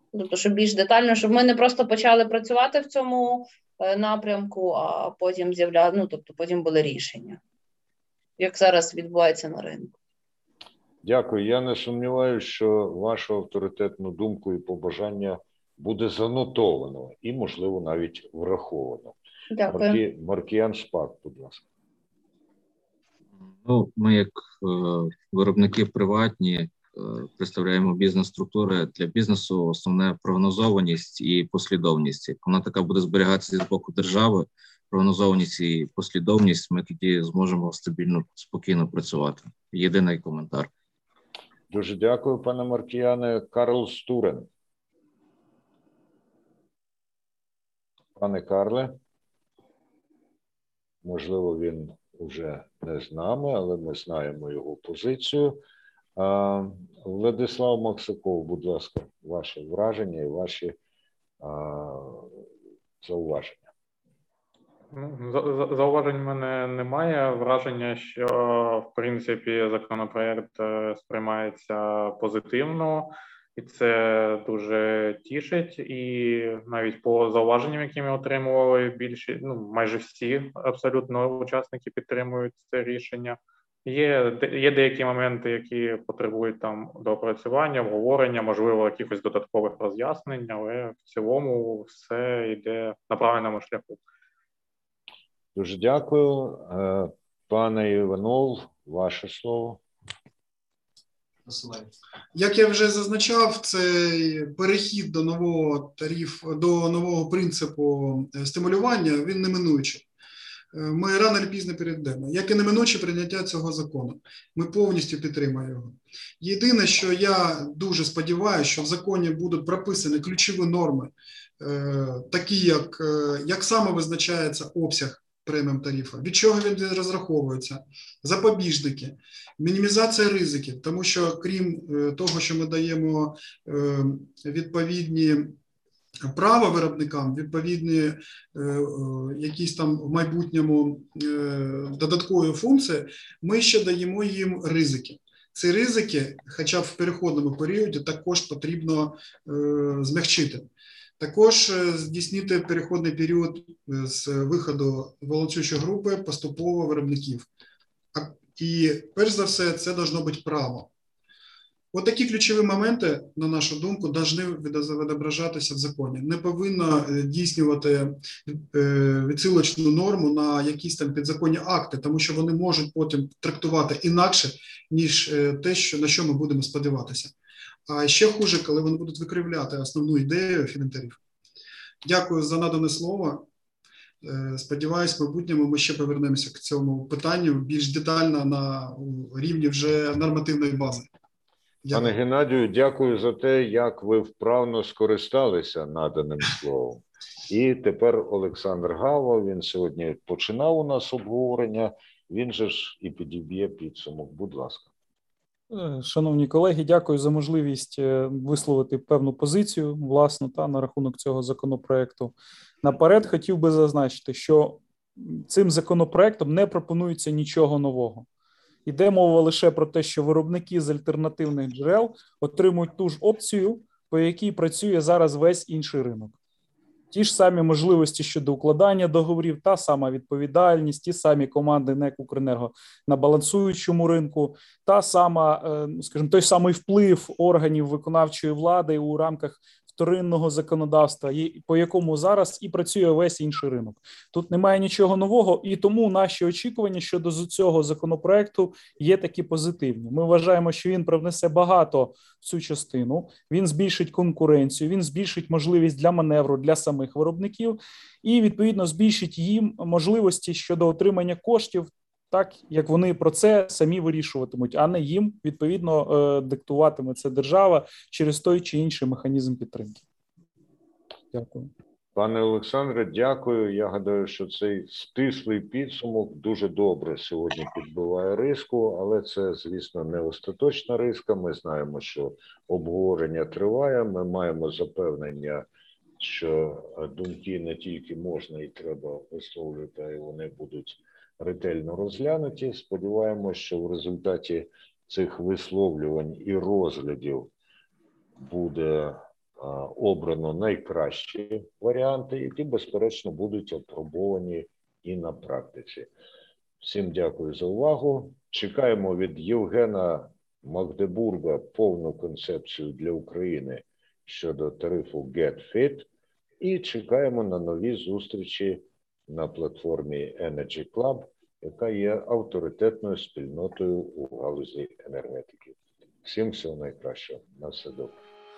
Тобто, щоб більш детально, щоб ми не просто почали працювати в цьому е, напрямку, а потім з'являли, ну тобто потім були рішення, як зараз відбувається на ринку. Дякую. Я не сумніваюся, що вашу авторитетну думку і побажання буде занотовано і, можливо, навіть враховано. Дякую. Маркі, Маркіян Шпак, будь ласка. Ну, Ми, як е, виробники приватні, е, представляємо бізнес-структури для бізнесу. Основне прогнозованість і послідовність. Як вона така буде зберігатися з боку держави, прогнозованість і послідовність, ми тоді зможемо стабільно спокійно працювати. Єдиний коментар. Дуже дякую, пане Маркіяне. Карл Стурен. Пане Карле, можливо, він вже не з нами, але ми знаємо його позицію. Владислав Максаков, будь ласка, ваші враження і ваші зауваження. Ну, зауважень в мене немає. Враження, що в принципі законопроект е, сприймається позитивно, і це дуже тішить. І навіть по зауваженням, які ми отримували, більші ну майже всі абсолютно учасники підтримують це рішення. Є є деякі моменти, які потребують там доопрацювання, обговорення, можливо, якихось додаткових роз'яснень, але в цілому все йде на правильному шляху. Дуже дякую, е, пане Іванов, ваше слово. Як я вже зазначав, цей перехід до нового тариф, до нового принципу е, стимулювання він неминучий. Е, ми рано чи пізно перейдемо, як і неминуче прийняття цього закону. Ми повністю підтримуємо його. Єдине, що я дуже сподіваюся, що в законі будуть прописані ключові норми, такі як як саме визначається обсяг преміум тарифу, від чого він розраховується, запобіжники, мінімізація ризиків, тому що крім е, того, що ми даємо е, відповідні права виробникам, відповідні е, якісь там в майбутньому додаткові функції, ми ще даємо їм ризики. Ці ризики, хоча б в переходному періоді, також потрібно змягчити. Також е, здійснити переходний період е, з виходу волонцючої групи поступово виробників. І перш за все, це должно бути право. От такі ключові моменти, на нашу думку, повинні відображатися в законі. Не повинно е, дійснювати відсилочну норму на якісь там підзаконні акти, тому що вони можуть потім трактувати інакше, ніж те, що, на що ми будемо сподіватися. А ще хуже, коли вони будуть викривляти основну ідею фінансерів. Дякую за надане слово. Е, сподіваюсь, в майбутньому ми ще повернемося к цьому питанню більш детально на рівні вже нормативної бази. Дякую. Пане Геннадію, дякую за те, як ви вправно скористалися наданим словом. І тепер Олександр Гава. Він сьогодні починав у нас обговорення. Він же ж і підіб'є підсумок. Будь ласка. Е, шановні колеги, дякую за можливість е, висловити певну позицію власну та на рахунок цього законопроекту. Наперед хотів би зазначити, що цим законопроектом не пропонується нічого нового. Йде мова лише про те, що виробники з альтернативних джерел отримують ту ж опцію, по якій працює зараз весь інший ринок ті ж самі можливості щодо укладання договорів, та сама відповідальність, ті самі команди НЕК «Укренерго» на балансуючому ринку, та сама, е, скажімо, той самий вплив органів виконавчої влади у рамках вторинного законодавства, по якому зараз і працює весь інший ринок. Тут немає нічого нового, і тому наші очікування щодо цього законопроекту є такі позитивні. Ми вважаємо, що він привнесе багато в цю частину. Він збільшить конкуренцію, він збільшить можливість для маневру для самих виробників, і відповідно збільшить їм можливості щодо отримання коштів так як вони про це самі вирішуватимуть, а не їм відповідно е, диктуватиме це держава через той чи інший механізм підтримки. Дякую. Пане Олександре, дякую. Я гадаю, що цей стислий підсумок дуже добре сьогодні підбиває риску, але це, звісно, не остаточна риска. Ми знаємо, що обговорення триває. Ми маємо запевнення, що думки не тільки можна і треба висловлювати, а вони будуть ретельно розглянуті. Сподіваємося, що в результаті цих висловлювань і розглядів буде обрано найкращі варіанти, які, безперечно, будуть апробовані і на практиці. Всім дякую за увагу. Чекаємо від Євгена Магдебурга повну концепцію для України щодо тарифу GetFit і чекаємо на нові зустрічі на платформі Energy Club, яка є авторитетною спільнотою у галузі енергетики. Всім всього найкращого. На все добре.